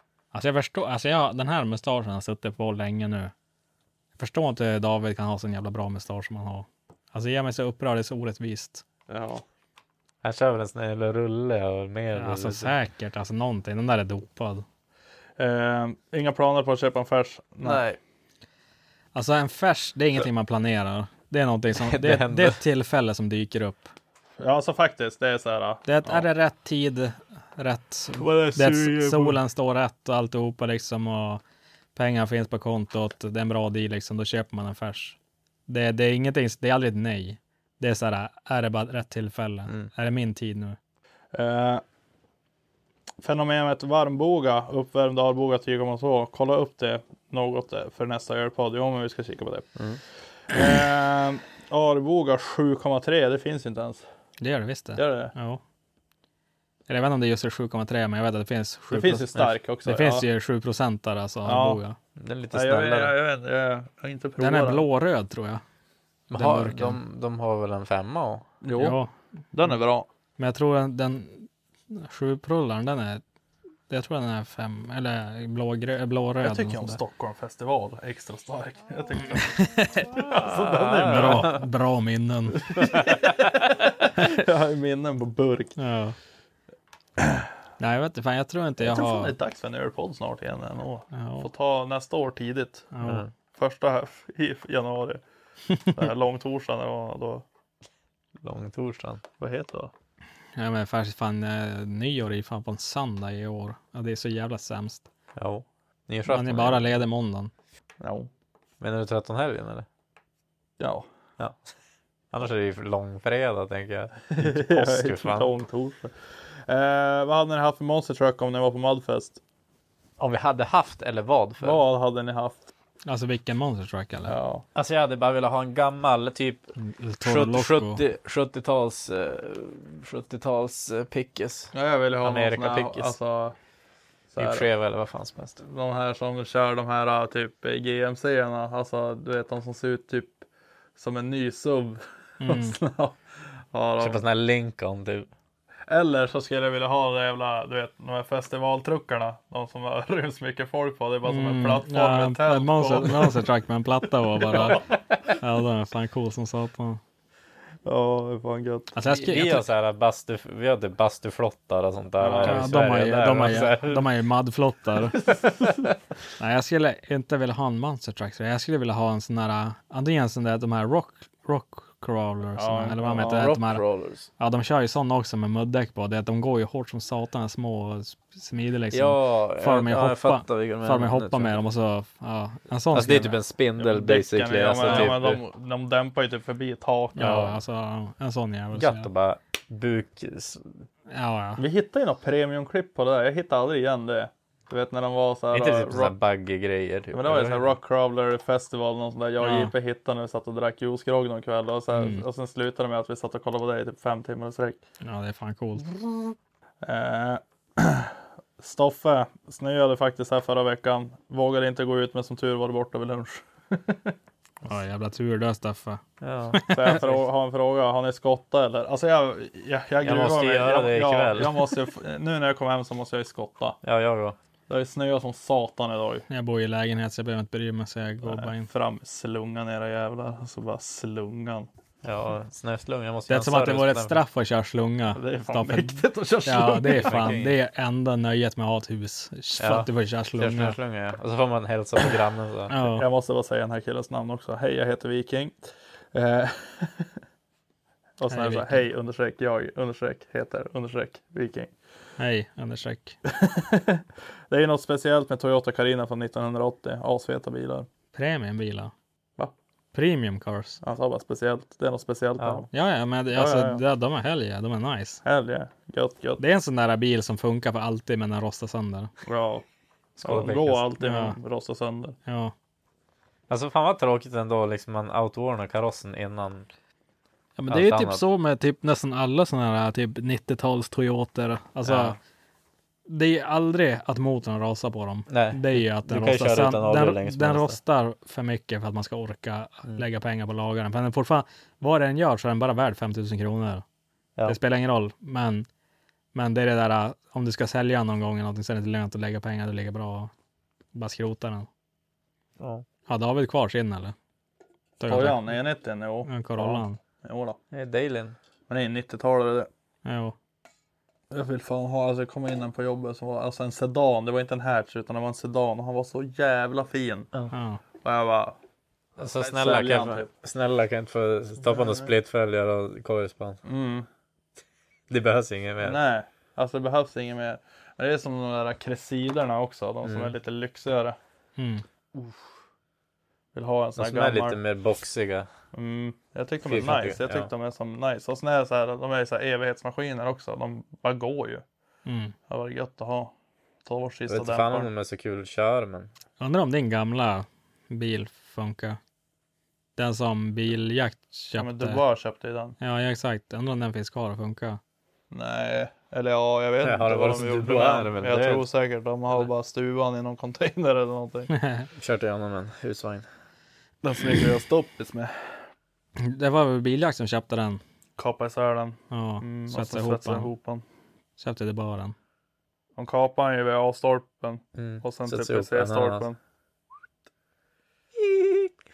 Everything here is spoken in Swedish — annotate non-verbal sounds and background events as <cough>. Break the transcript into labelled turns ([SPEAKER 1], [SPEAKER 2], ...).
[SPEAKER 1] Alltså jag förstår, alltså jag, den här mustaschen har suttit på länge nu. Jag förstår inte hur David kan ha sån jävla bra mustasch som han har. Alltså jag gör mig så upprörd, det är så orättvist.
[SPEAKER 2] Ja.
[SPEAKER 3] Han kör väl en sån här jävla rulle och mer.
[SPEAKER 1] Alltså säkert, alltså någonting. Den där är dopad.
[SPEAKER 2] Eh, inga planer på att köpa en färs?
[SPEAKER 1] Alltså en färs, det är ingenting man planerar. Det är någonting som, det,
[SPEAKER 2] Det
[SPEAKER 1] det,
[SPEAKER 2] händer.
[SPEAKER 1] är ett tillfälle som dyker upp.
[SPEAKER 2] Ja, alltså faktiskt. Det är så här.
[SPEAKER 1] Det är, är det rätt tid, rätt,
[SPEAKER 2] Vad är
[SPEAKER 1] det är,
[SPEAKER 2] sugen på?
[SPEAKER 1] att solen står rätt och alltihopa liksom och pengar finns på kontot. Det är en bra deal liksom, då köper man en färs. Det, det är ingenting, det är aldrig ett nej. Det är så här, är det bara rätt tillfälle?
[SPEAKER 2] Mm.
[SPEAKER 1] Är det min tid nu?
[SPEAKER 2] Eh, fenomenet varmboga, uppvärmd Arboga 10,2. Kolla upp det något eh, för nästa ölpodd. Jo, men vi ska kika på det. Eh, Arboga 7,3. Det finns ju inte ens.
[SPEAKER 1] Det gör det visst det.
[SPEAKER 2] Gör det?
[SPEAKER 1] Ja. Eller jag vet inte om det är just 7,3 men jag vet att det finns 7
[SPEAKER 2] Det finns ju stark också,
[SPEAKER 1] Det
[SPEAKER 2] ja.
[SPEAKER 1] finns ju 7 procent där alltså. Arboga.
[SPEAKER 3] Den är lite
[SPEAKER 2] Nej, jag-
[SPEAKER 3] snällare.
[SPEAKER 2] Jag, jag, vet inte, jag har inte provat
[SPEAKER 1] Den är blåröd tror jag.
[SPEAKER 3] Men
[SPEAKER 1] Den
[SPEAKER 3] har,
[SPEAKER 1] burken.
[SPEAKER 3] de, de har väl en femma? och-
[SPEAKER 2] Jo, den är bra.
[SPEAKER 1] Men jag tror den, den 7-prullaren den är jag tror den är fem, eller blågrö, blåröd.
[SPEAKER 2] Jag tycker
[SPEAKER 1] eller
[SPEAKER 2] om
[SPEAKER 1] något sånt där.
[SPEAKER 2] Stockholm festival extra stark.
[SPEAKER 1] <laughs>
[SPEAKER 2] Jag tycker alltså, den är
[SPEAKER 1] Bra, bra minnen.
[SPEAKER 2] <laughs> jag har ju minnen på burk.
[SPEAKER 1] Ja. Nej, jag vet inte. Fan, jag tror inte jag,
[SPEAKER 2] Jag tror fan
[SPEAKER 1] har...
[SPEAKER 2] det är dags för en ölpodd snart igen. Ändå.
[SPEAKER 1] Ja.
[SPEAKER 2] Får ta nästa år tidigt.
[SPEAKER 1] Ja.
[SPEAKER 2] Eh, Första här i januari.
[SPEAKER 3] <laughs>
[SPEAKER 2] Den här långtorsdagen eller vad då.
[SPEAKER 3] Långtorsdagen.
[SPEAKER 2] Vad heter det?
[SPEAKER 1] <laughs> Ja, men faktiskt fan eh, nyår är ju fan på en söndag i år. Ja, det är så jävla sämst.
[SPEAKER 3] Ja. Nyårsafton.
[SPEAKER 1] Man är bara ledig måndagen.
[SPEAKER 2] Ja.
[SPEAKER 3] Menar du 13 helgen eller?
[SPEAKER 2] Ja.
[SPEAKER 3] ja. Annars är det ju för långfredag tänker jag.
[SPEAKER 2] <laughs> Ja,
[SPEAKER 3] <laughs> Påsk ju fan.
[SPEAKER 2] Långtorsdag. Eh, vad hade ni haft för monster truck om ni var på Mudfest?
[SPEAKER 3] Om vi hade haft eller vad? För?
[SPEAKER 2] Vad hade ni haft?
[SPEAKER 1] Alltså vilken monster truck eller?
[SPEAKER 2] Ja.
[SPEAKER 3] Alltså jag hade bara velat ha en gammal typ
[SPEAKER 1] Toro Loco.
[SPEAKER 3] 70 70-tals 70 70 eh, pickis.
[SPEAKER 2] Ja, jag ville ha någon
[SPEAKER 3] Amerika
[SPEAKER 2] sån här,
[SPEAKER 3] pickis.
[SPEAKER 2] alltså, så här-
[SPEAKER 3] typ Cheva eller vad fan som helst.
[SPEAKER 2] De här som kör de här typ GMC-erna. Alltså du vet de som ser ut typ som en ny SUV. <laughs>
[SPEAKER 3] Mm.
[SPEAKER 2] ja, de-
[SPEAKER 3] Köpa sån här Lincoln typ.
[SPEAKER 2] Eller så skulle jag vilja ha de jävla, du vet, de här festivaltruckarna. De som har <laughs> ryms mycket folk på. Det är bara som en plattform med
[SPEAKER 1] Mm. ja,
[SPEAKER 2] tält
[SPEAKER 1] en
[SPEAKER 2] på.
[SPEAKER 1] monster, monster truck med en platta var bara. ja, den är fan cool som satan.
[SPEAKER 2] Ja, det är fan gött.
[SPEAKER 1] Alltså, jag
[SPEAKER 3] Vi-
[SPEAKER 1] skulle-
[SPEAKER 3] vi,
[SPEAKER 1] jag
[SPEAKER 3] har så här bastu, vi har typ bastuflottar och sånt där. här i
[SPEAKER 1] Ja, de,
[SPEAKER 3] Sverige.
[SPEAKER 1] har ju,
[SPEAKER 3] Där
[SPEAKER 1] de, har
[SPEAKER 3] så här-
[SPEAKER 1] ju, de har ju mudflottar. Nej, jag skulle inte vilja ha en monster truck. så Jag skulle vilja ha en sån här, antingen en sån där, de här rock, rock crawlers.
[SPEAKER 3] Ja,
[SPEAKER 1] eller vad de
[SPEAKER 3] ja,
[SPEAKER 1] heter.
[SPEAKER 3] rock
[SPEAKER 1] de här,
[SPEAKER 3] crawlers.
[SPEAKER 1] Ja, de kör ju sådana också med muddäck på. Det, är att de går ju hårt som satan, små och smidiga liksom.
[SPEAKER 3] Ja, jag-
[SPEAKER 1] Far mig
[SPEAKER 3] ja, jag
[SPEAKER 1] hoppa,
[SPEAKER 3] fattar vilka de
[SPEAKER 1] far mig
[SPEAKER 3] menar nu,
[SPEAKER 1] hoppa
[SPEAKER 3] tror
[SPEAKER 1] med
[SPEAKER 3] jag.
[SPEAKER 1] dem och så, ja. En sån
[SPEAKER 3] Alltså, det är
[SPEAKER 1] skulle
[SPEAKER 3] typ
[SPEAKER 1] jag-
[SPEAKER 3] en spindel
[SPEAKER 2] Däcken,
[SPEAKER 3] basically.
[SPEAKER 2] ja,
[SPEAKER 3] Alltså,
[SPEAKER 2] men,
[SPEAKER 3] typ,
[SPEAKER 2] ja, men de, de dämpar ju typ förbi taket.
[SPEAKER 1] Ja, alltså en sån jävel.
[SPEAKER 3] Gött att bara buk...
[SPEAKER 1] Ja, ja.
[SPEAKER 2] Vi hittade ju något premiumklipp på det där. Jag hittade aldrig igen det. Du vet när de var så här. eh,
[SPEAKER 3] Inte typ
[SPEAKER 2] rock-
[SPEAKER 3] såhär buggy grejer. Typ.
[SPEAKER 2] Men det var ju
[SPEAKER 3] eller?
[SPEAKER 2] sån här Rock Crawler festival, någon sån där. Jag och
[SPEAKER 3] Ja.
[SPEAKER 2] JP hittade när vi satt och drack juicegrogg någon kväll. Och, så här,
[SPEAKER 1] Mm.
[SPEAKER 2] och sen slutade det med att vi satt och kollade på det i typ fem timmar i sträck.
[SPEAKER 1] Ja, det är fan coolt.
[SPEAKER 2] Eh, <clears throat> Stoffe snöade faktiskt här förra veckan. Vågade inte gå ut men som tur var det borta vid lunch.
[SPEAKER 1] Ja, jävla tur du Steffe.
[SPEAKER 3] Ja.
[SPEAKER 2] Så jag
[SPEAKER 3] <laughs>
[SPEAKER 2] frå- har en fråga. Har ni skottat eller? Alltså jag, jag, jag,
[SPEAKER 3] Jag
[SPEAKER 2] gruvar
[SPEAKER 3] måste
[SPEAKER 2] mig.
[SPEAKER 3] göra
[SPEAKER 2] jag,
[SPEAKER 3] det
[SPEAKER 2] jag,
[SPEAKER 3] ikväll.
[SPEAKER 2] Jag måste, ju f- nu när jag kommer hem så måste jag ju skotta.
[SPEAKER 3] Ja, jag då.
[SPEAKER 2] Det har ju snöat som satan idag.
[SPEAKER 1] Jag bor i lägenhet så jag behöver inte bry mig så jag går
[SPEAKER 2] Nej,
[SPEAKER 1] bara in.
[SPEAKER 2] Fram slungan era jävlar. Alltså bara slungan.
[SPEAKER 3] Ja, snöslungan måste
[SPEAKER 1] Det är som att det vore ett straff att köra slunga.
[SPEAKER 2] Det är fan
[SPEAKER 1] Staffel.
[SPEAKER 2] mäktigt att köra
[SPEAKER 1] Ja, <laughs>
[SPEAKER 2] slunga.
[SPEAKER 1] det är fan.
[SPEAKER 3] Verkligen.
[SPEAKER 1] Det är enda nöjet med att ha ett hus. För att du får köra slunga.
[SPEAKER 3] ja. Och så får man hälsa på grannen. Så.
[SPEAKER 1] Ja.
[SPEAKER 2] Jag måste bara säga den här killens namn också. Hej, jag heter Viking. Eh, <laughs> och sen
[SPEAKER 1] Hej,
[SPEAKER 2] är det så här,
[SPEAKER 1] Viking.
[SPEAKER 2] hej understreck jag understreck heter understreck Viking.
[SPEAKER 1] Hej, understreck.
[SPEAKER 2] Det är ju något speciellt med Toyota Carina från 1980. Asfeta bilar.
[SPEAKER 1] Premiumbilar. Va? Premium cars.
[SPEAKER 2] Han sa bara speciellt. Det är något speciellt med
[SPEAKER 1] Ja,
[SPEAKER 2] dem.
[SPEAKER 1] ja, men det-
[SPEAKER 2] Ja,
[SPEAKER 1] alltså,
[SPEAKER 2] ja, ja.
[SPEAKER 1] det- de är helga. De är nice.
[SPEAKER 2] Helga. Gött, gött.
[SPEAKER 1] Det är en sån där bil som funkar för alltid men den rostar sönder.
[SPEAKER 2] Ja.
[SPEAKER 1] Skål,
[SPEAKER 2] De
[SPEAKER 1] Vegas.
[SPEAKER 2] går alltid
[SPEAKER 1] Ja.
[SPEAKER 2] med rostar sönder.
[SPEAKER 1] Ja.
[SPEAKER 3] Alltså fan vad tråkigt ändå liksom man outwarnar karossen innan.
[SPEAKER 1] Ja, men det är ju
[SPEAKER 3] allt
[SPEAKER 1] typ
[SPEAKER 3] annat.
[SPEAKER 1] så med typ nästan alla sådana här typ 90-tals Toyotor. Alltså,
[SPEAKER 3] Ja.
[SPEAKER 1] det är ju aldrig att motorn rasar på dem.
[SPEAKER 3] Nej.
[SPEAKER 1] Det är ju att den
[SPEAKER 3] Du kan ju
[SPEAKER 1] rostar.
[SPEAKER 3] köra
[SPEAKER 1] Sen,
[SPEAKER 3] utan olja hur länge
[SPEAKER 1] den
[SPEAKER 3] som
[SPEAKER 1] den
[SPEAKER 3] helst.
[SPEAKER 1] rostar för mycket för att man ska orka
[SPEAKER 3] Mm.
[SPEAKER 1] lägga pengar på lagaren. För den är fortfarande, vad den gör så är den bara värd 5000 kronor.
[SPEAKER 3] Ja.
[SPEAKER 1] Det spelar ingen roll, men, men det är det där äh, om du ska sälja någon gång eller någonting så är det inte lönt att lägga pengar. Det ligger bra att bara skrota den.
[SPEAKER 3] Ja.
[SPEAKER 1] Har David kvar sin eller?
[SPEAKER 2] Toyan, är 90 jo.
[SPEAKER 1] Ja, Corollan.
[SPEAKER 2] Ja. Jo då.
[SPEAKER 3] Det är Dalin.
[SPEAKER 2] Men det är en 90-talare det.
[SPEAKER 1] Jo.
[SPEAKER 2] Jag vill fan ha, alltså jag kom in en på jobbet som var alltså en sedan. Det var inte en hatch utan det var en sedan och han var så jävla fin.
[SPEAKER 1] Ja.
[SPEAKER 2] Och jag bara.
[SPEAKER 3] Alltså
[SPEAKER 2] "Sälj
[SPEAKER 3] snälla
[SPEAKER 2] han,
[SPEAKER 3] kan,
[SPEAKER 2] typ."
[SPEAKER 3] snälla kan jag inte få stoppa några splitfälgar och korvspann.
[SPEAKER 2] Mm.
[SPEAKER 3] Det behövs inget mer.
[SPEAKER 2] Nej, alltså det behövs inget mer. Men det är som de där kresiderna också, de som
[SPEAKER 3] Mm.
[SPEAKER 2] är lite lyxigare.
[SPEAKER 1] Mm.
[SPEAKER 2] Vill ha en sån
[SPEAKER 3] De
[SPEAKER 2] här
[SPEAKER 3] som är
[SPEAKER 2] gammal.
[SPEAKER 3] lite mer boxiga.
[SPEAKER 2] Mm. Jag tyckte de är
[SPEAKER 3] Fyrkantiga,
[SPEAKER 2] nice. Jag tyckte
[SPEAKER 3] ja.
[SPEAKER 2] de är som nice. Och såna här, så här, de är så här evighetsmaskiner också. De bara går ju.
[SPEAKER 1] Mm.
[SPEAKER 2] Det var gött att ha. Ta vår
[SPEAKER 3] Jag
[SPEAKER 2] sista
[SPEAKER 3] vet inte fan om
[SPEAKER 2] dämpare.
[SPEAKER 3] de är så kul att köra men.
[SPEAKER 1] Undrar om din gamla bil funkar. Den som Biljakt
[SPEAKER 2] Ja,
[SPEAKER 1] köpte.
[SPEAKER 2] men du bara köpte ju den.
[SPEAKER 1] Ja, ja, exakt. Undrar om den finns kvar och funkar. <laughs>
[SPEAKER 2] Nej, eller ja, jag vet
[SPEAKER 3] Ja,
[SPEAKER 2] inte
[SPEAKER 3] har det
[SPEAKER 2] vad
[SPEAKER 3] varit
[SPEAKER 2] de
[SPEAKER 3] så
[SPEAKER 2] gjorde
[SPEAKER 3] dubbla
[SPEAKER 2] med
[SPEAKER 3] är det
[SPEAKER 2] den.
[SPEAKER 3] väl
[SPEAKER 2] Jag
[SPEAKER 3] det?
[SPEAKER 2] tror säkert de har bara stuvan i någon container eller någonting.
[SPEAKER 3] Kört igenom en husvagn.
[SPEAKER 2] Den smeker jag stoppis med.
[SPEAKER 1] Det var väl Biljakt som köpte den.
[SPEAKER 2] Kapar isär den.
[SPEAKER 1] Ja,
[SPEAKER 2] Mm, och
[SPEAKER 1] svetsade
[SPEAKER 2] så
[SPEAKER 1] ihop
[SPEAKER 2] svetsar jag
[SPEAKER 1] den.
[SPEAKER 2] ihop den.
[SPEAKER 1] Köpte det bara den.
[SPEAKER 2] De kapar den ju vid A-stolpen
[SPEAKER 3] Mm.
[SPEAKER 2] och sen typ
[SPEAKER 3] Sätts
[SPEAKER 2] till
[SPEAKER 3] ihop en
[SPEAKER 2] PC-stolpen.
[SPEAKER 3] annan.